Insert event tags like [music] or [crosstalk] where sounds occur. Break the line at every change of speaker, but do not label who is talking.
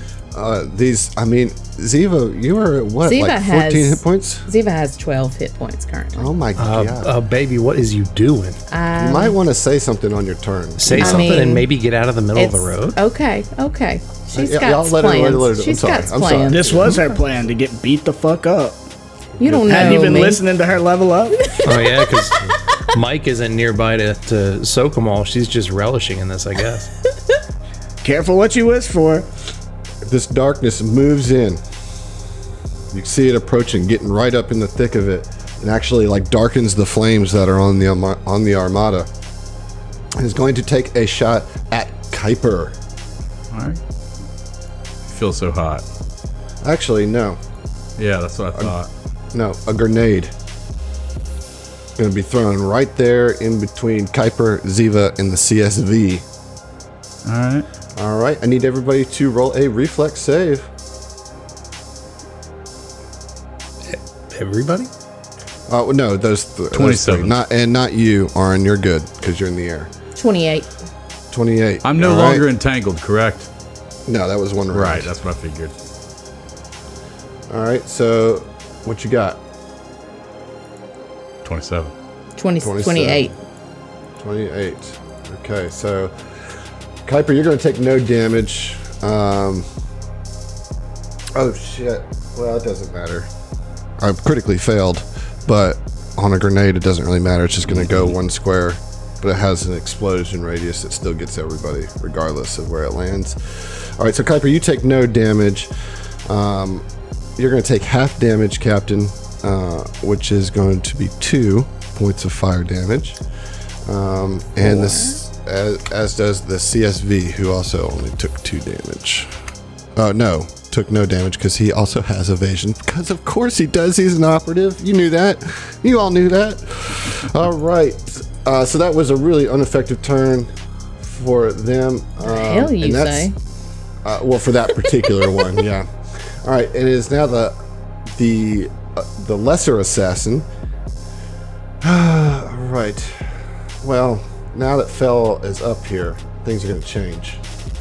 Uh, these, I mean, Ziva, you are at what,
Ziva
like 14
has-
hit points?
Ziva has 12 hit points currently.
Oh my
Uh,
god!
uh, baby, what is you doing?
you might want to say something on your turn.
Say
I
something
mean,
and maybe get out of the middle of
It's
the road.
okay. Okay. She's
Yeah,
got
y'all let her- let her-
plans.
let her- I'm
She's
sorry,
got
I'm sorry.
plans.
This was our plan to get beat the fuck up.
You don't know.
Have you been
me.
listening to her level up?
Oh yeah, because Mike isn't nearby to, to soak them all. She's just relishing in this, I guess.
Careful what you wish for.
This darkness moves in. You see it approaching, getting right up in the thick of it, and actually like darkens the flames that are on the Arma- on the armada. And is going to take a shot at Kuiper.
All right. Feel so hot.
Actually, no,
Yeah, that's what I thought.
no, a grenade. Going to be thrown right there in between Kuiper, Ziva, and the CSV.
All right.
All right, I need everybody to roll a reflex save.
Everybody?
Uh, well, no, those th- those three.
27.
Not and not you, Arn. You're good because you're in the air.
28.
Twenty-eight.
I'm no
All right.
longer entangled, correct?
No, that was one round.
Right, that's what I figured.
All right. So, what you got?
27.
20,
27.
28.
Twenty-eight. Okay. So, Kuiper, you're going to take no damage. Um, oh shit. Well, it doesn't matter. I critically failed, but on a grenade, it doesn't really matter. It's just going to go one square, but it has an explosion radius that still gets everybody, regardless of where it lands. All right, so Kuiper, you take no damage. Um, you're going to take half damage, Captain, uh, which is going to be two points of fire damage. Um, and this, as, as does the CSV, who also only took two damage. Oh no, took no damage because he also has evasion. Because of course he does. He's an operative. You knew that. You all knew that. all right. Uh, so that was a really ineffective turn for them. Um,
Hell, you
and that's-
say.
uh, well, for that particular one, yeah. All right, it is now the the uh, the lesser assassin. [sighs] All right. Well, now that Fell is up here, things are gonna change.